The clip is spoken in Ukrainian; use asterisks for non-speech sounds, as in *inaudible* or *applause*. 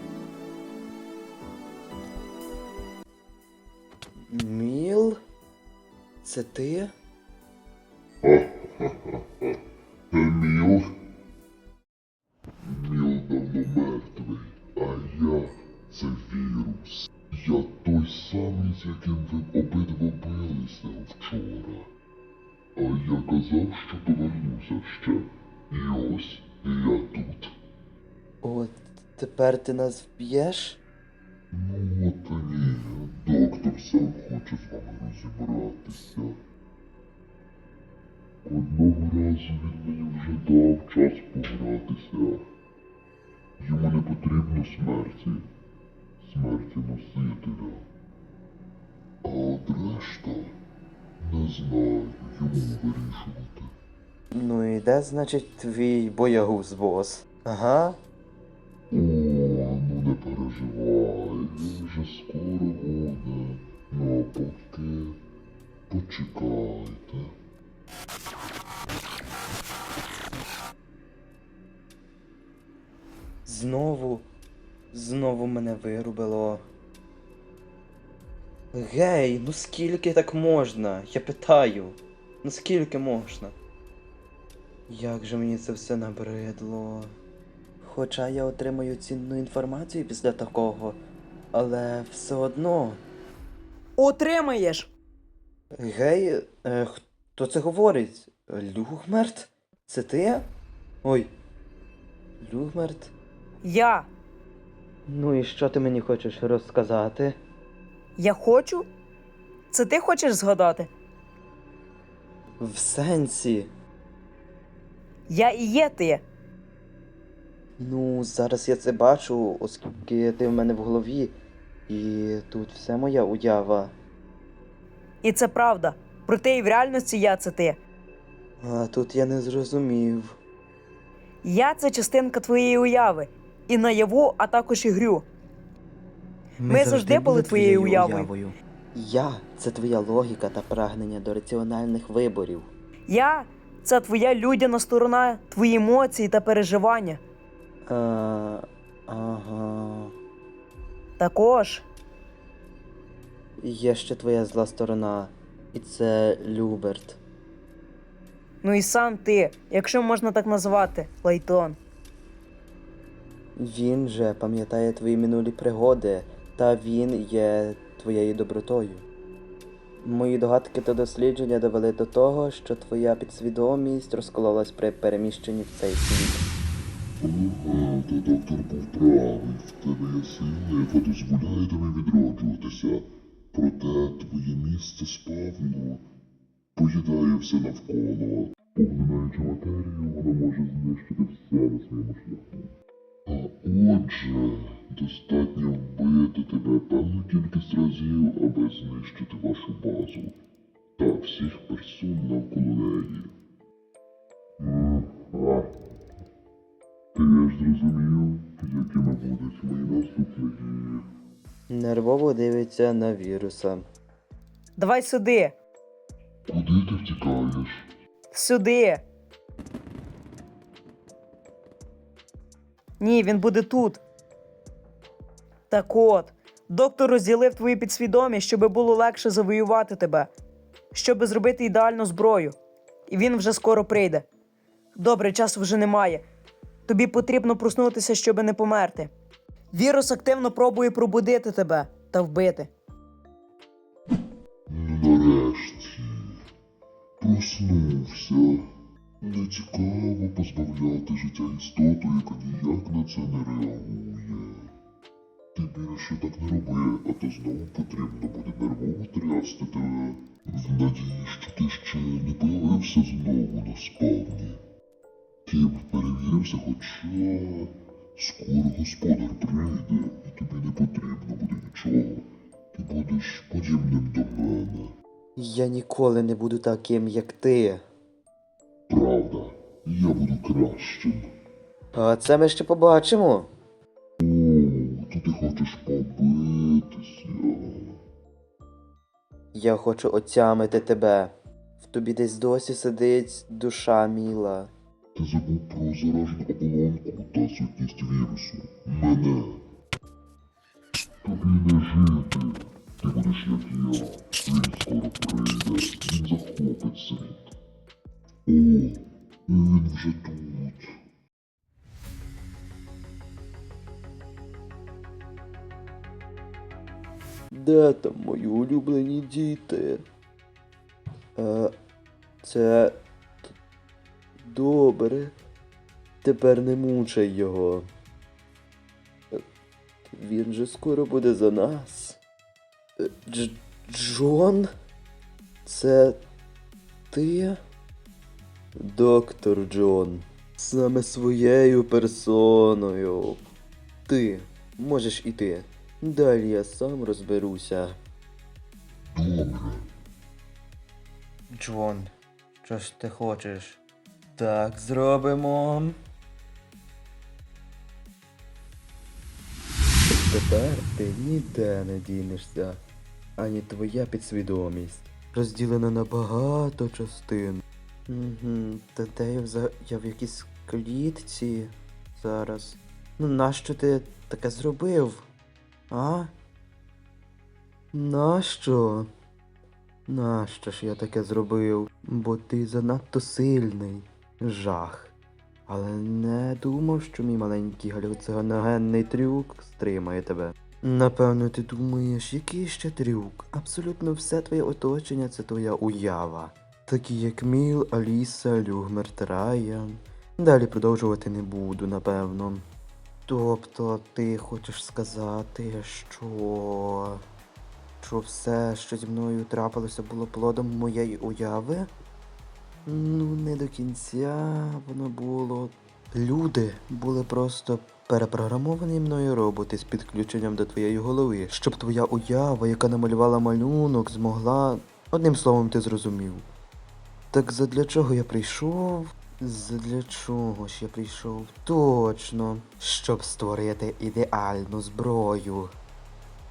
Міл? Це ти? *laughs* Еміл. Міл давно мертвий, а я це вірус. Я той самий, з яким ви обидва билися вчора. А я казав, що повернуся ще. І ось я тут. О, тепер ти нас вб'єш? Сам хоче з вами розібратися. Одного разу він мені вже дав час погратися. Йому не потрібно смерті, смерті носителя. А от решта не знаю, йому вирішувати. Ну і де, значить, твій боягуз бос? Ага. О, ну не переживай, він вже скоро буде. Поки почекайте. Знову, знову мене вирубило. Гей, ну скільки так можна? Я питаю. Ну скільки можна? Як же мені це все набридло. Хоча я отримаю цінну інформацію після такого, але все одно. Отримаєш! Гей, е, хто це говорить? Люгмерт? Це ти? Ой. Люгмерт? Я. Ну і що ти мені хочеш розказати? Я хочу? Це ти хочеш згадати? В сенсі. Я і є ти. Ну, зараз я це бачу, оскільки ти в мене в голові, і тут все моя уява. І це правда. Проте і в реальності я це ти. А тут я не зрозумів. Я це частинка твоєї уяви. І наяву, а також і грю. Ми завжди були твоєю уявою. Я це твоя логіка та прагнення до раціональних виборів. Я це твоя людяна сторона, твої емоції та переживання. А, ага. Також Є ще твоя зла сторона, і це Люберт. Ну і сам ти, якщо можна так назвати, Лейтон. Він же пам'ятає твої минулі пригоди, та він є твоєю добротою. Мої догадки та дослідження довели до того, що твоя підсвідомість розкололась при переміщенні в цей світ. Ага, то доктор був правий. В тебе є сила, яка дозволяє тобі відроджуватися. Проте твоє місце спавну поїдає все навколо. Поглинаючи матерію, вона може знищити все на своєму шляху. А отже, достатньо вбити тебе певну кількість разів, аби знищити вашу базу та всіх персон навколо неї. М, якими будуть мої наступні дії. Нервово дивиться на віруса. Давай сюди. Куди ти втікаєш? Сюди. Ні, він буде тут. Так от, доктор розділив твою підсвідомість, щоб було легше завоювати тебе, щоб зробити ідеальну зброю. І він вже скоро прийде. Добре, часу вже немає. Тобі потрібно проснутися, щоб не померти. Вірус активно пробує пробудити тебе та вбити. Нарешті. Проснувся. Не цікаво позбавляти життя істоту, яка ніяк на це не реагує. Ти більше так не роби, а то знову потрібно буде нервово трясти тебе. В надії, що ти ще не появився знову на спавні. Ти б хоча скоро господар прийде, і тобі не потрібно буде нічого. Ти будеш подібним до мене. Я ніколи не буду таким, як ти. Правда, я буду кращим. А це ми ще побачимо. О, то ти хочеш побитися. Я хочу отямити тебе. В тобі десь досі сидить душа міла. Ти забув про заражену оболонку та сутність вірусу. Мене. Тобі не жити. Ти будеш як я. Він скоро прийде. Він захопить світ. О, він вже тут. Де там мої улюблені діти? Е, це добре. Тепер не мучай його. Він же скоро буде за нас. Дж- Джон? Це ти? Доктор Джон. Саме своєю персоною. Ти можеш іти. Далі я сам розберуся. Добре. Джон, що ж ти хочеш? Так зробимо. Тепер ти ніде не дінешся, ані твоя підсвідомість. Розділена на багато частин. Угу, та де я вза... я в якійсь клітці зараз. Ну нащо ти таке зробив? А? Нащо? Нащо ж я таке зробив? Бо ти занадто сильний. Жах. Але не думав, що мій маленький галюциногенний трюк стримає тебе. Напевно, ти думаєш, який ще трюк? Абсолютно все твоє оточення це твоя уява. Такі як Міл, Аліса, Люгмер Райан. Далі продовжувати не буду, напевно. Тобто, ти хочеш сказати, що. Що все, що зі мною трапилося, було плодом моєї уяви? Ну, не до кінця воно було. Люди були просто перепрограмовані мною роботи з підключенням до твоєї голови, щоб твоя уява, яка намалювала малюнок, змогла. Одним словом, ти зрозумів. Так задля чого я прийшов? Задля чого ж я прийшов? Точно, щоб створити ідеальну зброю.